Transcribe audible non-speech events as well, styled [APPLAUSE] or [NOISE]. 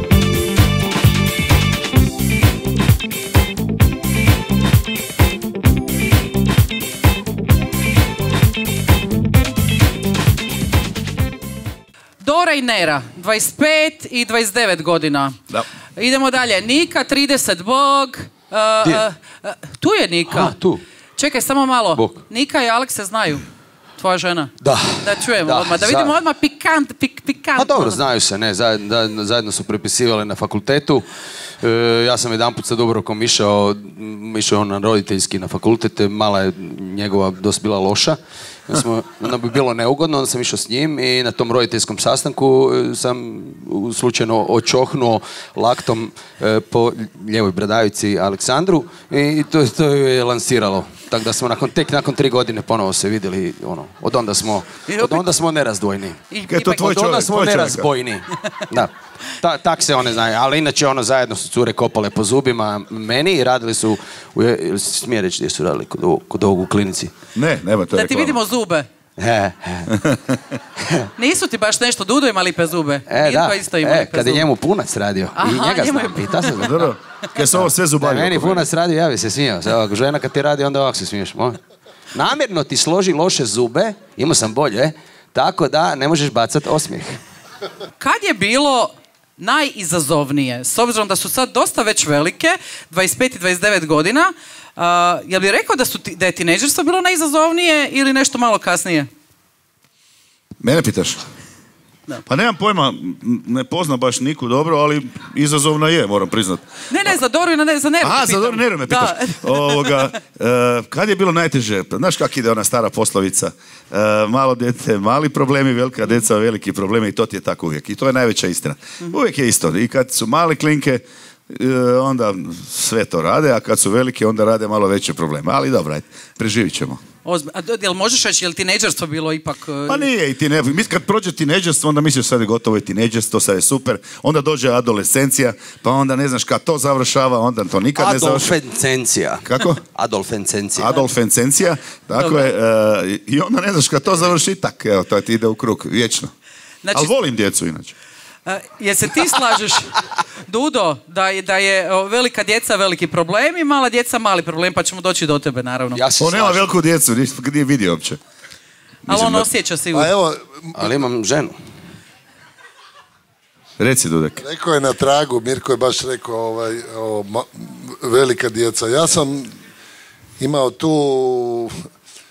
i Nera, 25 i 29 godina. Da. Idemo dalje. Nika, 30 bog. Uh, tu je Nika. A, tu. Čekaj, samo malo. Bog. Nika i Aleks se znaju. Tvoja žena. Da. Da čujemo Da, odmah. Da za- vidimo odmah pikant, pik, pikant. Pa dobro, znaju se, ne, zajedno, zajedno su prepisivali na fakultetu. E, ja sam jedanput sa Dubrovkom išao, išao na roditeljski na fakultet, e, mala je njegova dosta bila loša. Onda, smo, bi bilo neugodno, onda sam išao s njim i na tom roditeljskom sastanku e, sam slučajno očohnuo laktom e, po ljevoj bradavici Aleksandru i to, to je lansiralo. Tako da smo nakon, tek nakon tri godine ponovo se vidjeli, ono, od onda smo, od onda smo nerazdvojni. Je to tvoj Od onda čovjek, smo tvoj nerazbojni. [LAUGHS] Da. Ta, tak se one znaju, ali inače ono zajedno su cure kopale po zubima meni i radili su, smije reći gdje su radili kod, ovog- kod ovog u klinici. Ne, nema to Da ti reklama. vidimo zube. [LAUGHS] Nisu ti baš nešto, Dudo ima lipe zube. E, Mirko da, isto ima e, lipe kad je njemu punac radio. Aha, I njega njemu je znam. I ta se zna. Dobro, kaj su ovo sve Da, zubari. meni mene. punac radio, ja bi se smijao. Ovako, žena kad ti radi, onda ovako se smiješ. Moj. Namjerno ti složi loše zube, imao sam bolje, tako da ne možeš bacati osmijeh. Kad je bilo najizazovnije, s obzirom da su sad dosta već velike, 25 i 29 godina, uh, jel bi rekao da, su da je tineđerstvo bilo najizazovnije ili nešto malo kasnije? Mene pitaš? Da. Pa nemam pojma, ne poznam baš Niku dobro, ali izazovna je, moram priznat. Ne, ne, za Doru i na ne, za Neru. A, za dobro Neru me pitaš. Da. [LAUGHS] Ovoga, e, kad je bilo najteže? Znaš kak ide ona stara poslovica? E, malo dete, mali problemi, velika deca, veliki problemi i to ti je tako uvijek. I to je najveća istina. Mhm. Uvijek je isto. I kad su male klinke, e, onda sve to rade, a kad su velike, onda rade malo veće probleme. Ali dobro, ajde, preživit ćemo. Ozbi- A jel možeš reći, jel tineđerstvo bilo ipak... uh, Pa nije i ti ne, mis- kad prođe tineđerstvo, onda misliš sad je gotovo je tineđerstvo, sad je super, onda dođe adolescencija, pa onda ne znaš kad to završava, onda to nikad ne završava. Adolfencencija. Kako? Adolfencencija. Adolfencencija, tako Dobro. je, e, i onda ne znaš kad to završi, tak, evo, to ti ide u krug, vječno. Znači, Ali volim djecu inače. A, jel se ti slažeš, Dudo, da je, da je velika djeca veliki problem i mala djeca mali problem, pa ćemo doći do tebe, naravno. Ja se On nema veliku djecu, nije vidio uopće. Ali on osjeća sigurno. A evo, Ali imam ženu. Reci, Dudek. rekao je na tragu, Mirko je baš rekao ovaj, o, ma- velika djeca. Ja sam imao tu